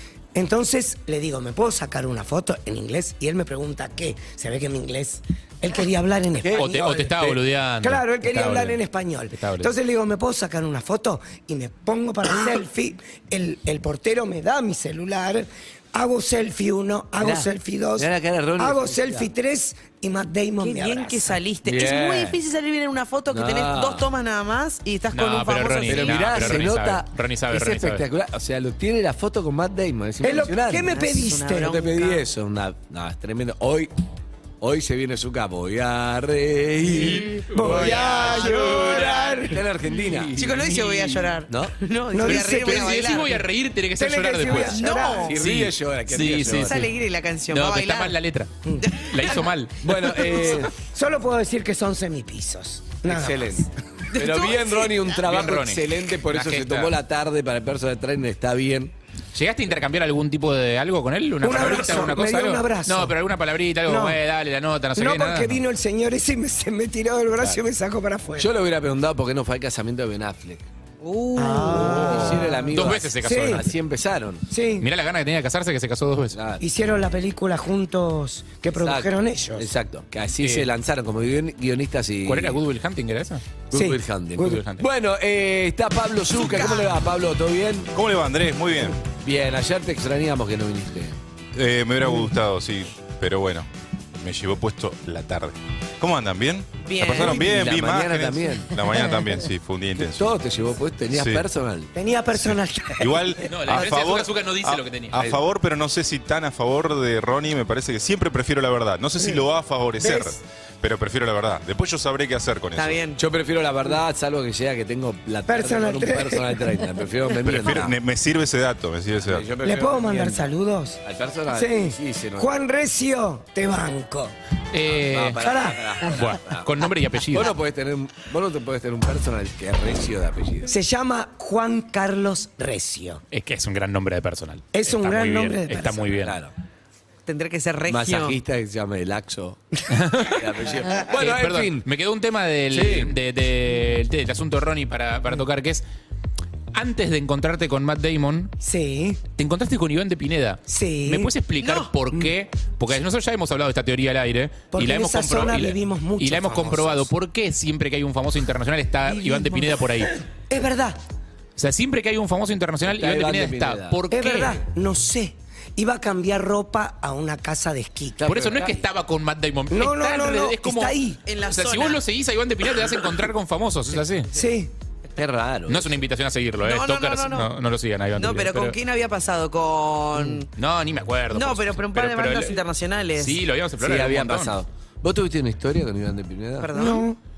Entonces le digo, ¿me puedo sacar una foto en inglés? Y él me pregunta qué. Se ve que mi inglés. Él quería hablar en español. O te, o te estaba Sí. boludeando. este. Claro, él Te quería estaba hablar en boludeando. español. Te estaba boludeando. Entonces le digo, ¿me puedo sacar una foto? Y me pongo para el selfie. El, el portero me da mi celular. Hago selfie 1, hago Mirá, selfie 2, mirá la cara de Ronnie. hago selfie 3 y Matt Damon Qué me bien abraza. que saliste. Bien. Es muy difícil salir bien en una foto que No. tenés dos tomas nada más y estás con No, un pero famoso. Ronnie, Pero así. no. mirá, pero se Ronnie nota. sabe, Ronnie sabe, es Ronnie sabe. espectacular. O sea, lo tiene la foto con Matt Damon. Es Es lo- impresionante. ¿Qué me Es una pediste? No te pedí eso. una- no, es tremendo. Hoy. Hoy se viene su capo. Voy a reír. Voy a llorar. Está en Argentina. Chicos, no dice voy a llorar. ¿No? No, No voy a dice reír, voy que- a Pero si decís bailar. voy a reír, tiene que ser Tiene llorar que decir, voy a después. llorar. No. Si ríe, llora. Que Sí, ríe, sí, llora. Es alegre la canción. va No, a pero está bailar. mal la letra. Mm. La hizo mal. Bueno, eh, Solo puedo decir que son semipisos. Nada más. excelente. Pero bien, Ronnie, un trabajo Ronnie. excelente. Por Una eso se gesta. tomó la tarde para el personal trainer. Está bien. ¿Llegaste a intercambiar algún tipo de algo con él? ¿Una Un palabrita? abrazo, ¿Una me cosa? dio un algo? abrazo. No, pero alguna palabrita, algo No. como, eh, dale la nota, no sé no qué. porque nada, vino el señor ese y me, se me tiró del brazo y me sacó para afuera. Yo le hubiera preguntado por qué no fue al casamiento de Ben Affleck. Uh, Hicieron el amigo. Ah. Dos veces se casó Sí. Ben Affleck. Así empezaron. Ah. Sí. Mirá la gana que tenía de casarse que se casó dos Ah, veces. Claro. Hicieron la película juntos que produjeron Exacto. ellos. Exacto. Que así Sí. se lanzaron como guion- guionistas y. ¿Cuál era? ¿Goodwill Hunting era esa? Good Sí. Will Hunting. Good Will Hunting. Bueno, eh, está Pablo Zucca. ¿Cómo le va, Pablo? ¿Todo bien? ¿Cómo le va, Andrés? Muy bien. Bien, ayer te extrañamos que no viniste. Mm. Eh, me hubiera gustado, sí, pero bueno. me llevó puesto la tarde. ¿Cómo andan? ¿Bien? Bien. ¿La pasaron bien? La vi mañana imágenes. también. La mañana también, sí, fue un día intenso. Todo te llevó, pues tenías Sí. personal. Tenía personal. Igual, No, la a diferencia de favor, azúcar, azúcar no dice a, lo que tenía. a favor, pero no sé si tan a favor de Ronnie, me parece que siempre prefiero la verdad. No sé si lo va a favorecer, ¿Ves? pero prefiero la verdad. Después yo sabré qué hacer con Está eso. bien. Yo prefiero la verdad, salvo que sea que tengo la tarde Personal con un trainer. personal trainer. Prefiero me Prefiero- mientan. me, me sirve ese dato, me sirve ese Yo dato. prefiero ¿Le puedo que me mandar mientan. saludos? Al personal. Sí. se nos- Juan Recio, te banco. Eh, No, pará, Pará. Ah, pará. bueno, con nombre y apellido. Vos no, podés tener, un- vos no te podés tener un personal que es recio de apellido. Se llama Juan Carlos Recio. es que es un gran nombre de personal. Es un gran muy bien, nombre de Está muy bien. Claro. Tendré que ser regio. Masajista que se llame el Axo. De apellido. bueno, Eh, en perdón, fin. me quedó un tema del, Sí. de- de- del asunto Ronnie para, Mm. para tocar, que es antes de encontrarte con Matt Damon, Sí, te encontraste con Iván de Pineda. Sí. Mm. ¿Me puedes explicar por qué? Porque nosotros ya hemos hablado de esta teoría al aire. Porque y la en hemos esa compro- zona y la- vivimos muchos Y la hemos famosos. comprobado. ¿Por qué siempre que hay un famoso internacional está Iván de Pineda por ahí? O es verdad. sea, siempre que hay un famoso internacional, Está Iván de Iván de Pineda está. Pineda. ¿Por qué? Es verdad, no sé. Iba a cambiar ropa a una casa de esquí. Por eso no es que estaba con Matt Damon. No, Está no, no, en- no, Es como, está ahí, en la o sea, si zona. vos lo seguís a Iván de Pineda, te vas a encontrar con famosos. ¿Es así? Sí. Qué raro. No es una invitación a seguirlo, ¿eh? No, no, Stalkers, no, no, no. lo sigan a Iván de No, pero Pineda, ¿con quién había pasado? Mm. Con. No, ni me acuerdo. No, por pero supuesto. por un par de Pero- bandas pero- internacionales. Sí, lo habíamos Sí, explorado. había un montón. pasado. ¿Vos tuviste una historia con Iván de Pineda? Perdón. No.